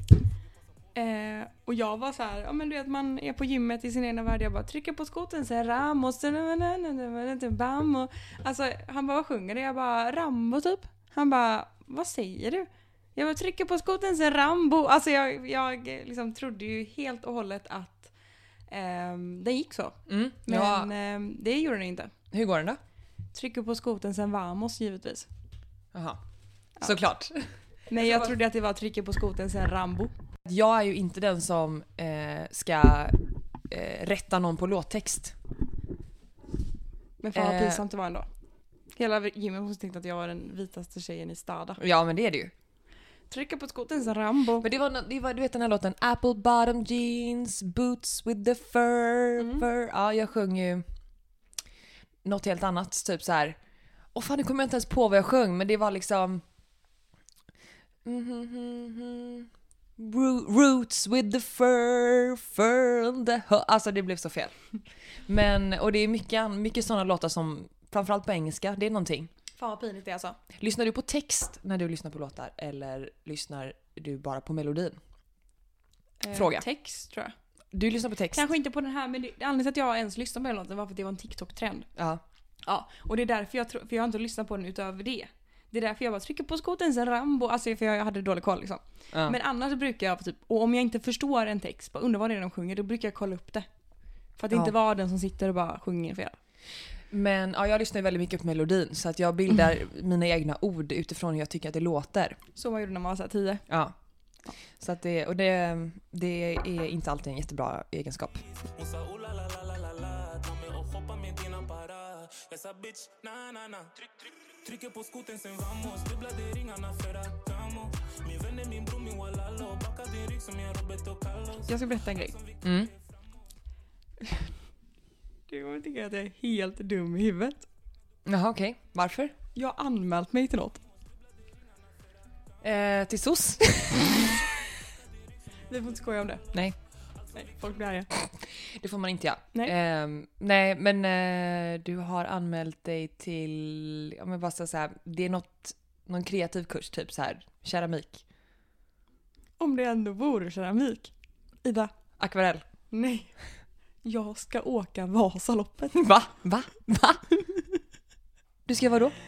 Eh, och jag var så här, ja men du vet man är på gymmet i sin egna värld. Jag bara trycker på skoten så här Ramos, da, da, da, da, da, da, da, bam. Och, alltså han bara vad sjunger du? Jag bara Rambo typ. Han bara vad säger du? Jag bara trycker på skoten så här Rambo. Alltså jag, jag eh, liksom trodde ju helt och hållet att ehm, den gick så. Mm. Men Ja, ehm, det gjorde den inte. hur går den då? Trycker på skoten sen Vamos givetvis. Jaha. Ja. Såklart. Men jag trodde att det var trycker på skoten sen Rambo. Jag är ju inte den som eh, ska eh, rätta någon på låttext. Men fan vad Eh. pinsamt det var ändå. Hela gymmet måste tänkt att jag var den vitaste tjejen i Stada. Ja men det är det ju. Trycka på skoten som Rambo. Men det var, nå- det var du vet den här låten Apple bottom jeans, boots with the fur. fur. Ja, jag sjöng ju något helt annat. Typ så här. Åh fan, nu kommer jag inte ens på vad jag sjöng, men det var liksom... Mhm. Ro- Roots with the fur, fur and the ho- Alltså det blev så fel. Men, och det är mycket, an- mycket sådana låtar som, framförallt på engelska, det är någonting. Fan vad pinigt det är alltså. Lyssnar du på text när du lyssnar på låtar eller lyssnar du bara på melodin? Eh, Fråga. Text tror jag. Du lyssnar på text? Kanske inte på den här men det, anledningen till att jag ens lyssnade på den låten var för att det var en TikTok-trend. Ja. Ja. Och det är därför jag tror, för jag har inte lyssnat på den utöver det. Det är därför jag bara trycker på skoten sen Rambo. Alltså för jag hade dålig koll liksom. ja. Men annars brukar jag typ, och om jag inte förstår en text, bara undrar vad det är de sjunger, då brukar jag kolla upp det. För att Ja. inte vara den som sitter och bara sjunger fel. Men ja, jag lyssnar ju väldigt mycket på melodin så att jag bildar mina egna ord utifrån hur jag tycker att det låter. Så man gjorde när man var såhär 10. Ja. Så att det, och det, det är inte alltid en jättebra egenskap. Hon sa oh la la la la la la Ta mig och shoppa med din apparat Jag sa bitch, na na na Tryck, tryck, tryck. Trycker på skoten sen vamos Dubblade ringarna för att damo Min vän är min bror, min walalo Backa din rygg som jag Roberto Carlos Jag ska berätta en grej. Mm. Du kommer tycka att jag är helt dum i huvudet. Jaha okej, varför? Jag har anmält mig till något. Eh, till SOS? Vi får inte skoja om det. nej, Nej, folk blir arga. det får man inte göra. Nej. Ehm, nej men eh, du har anmält dig till, ja men bara så här, det är något, någon kreativ kurs typ så här, keramik, Om det ändå vore keramik. Ida, akvarell. nej. Jag ska åka Vasaloppet. Va? Va? Va? Du ska vara då?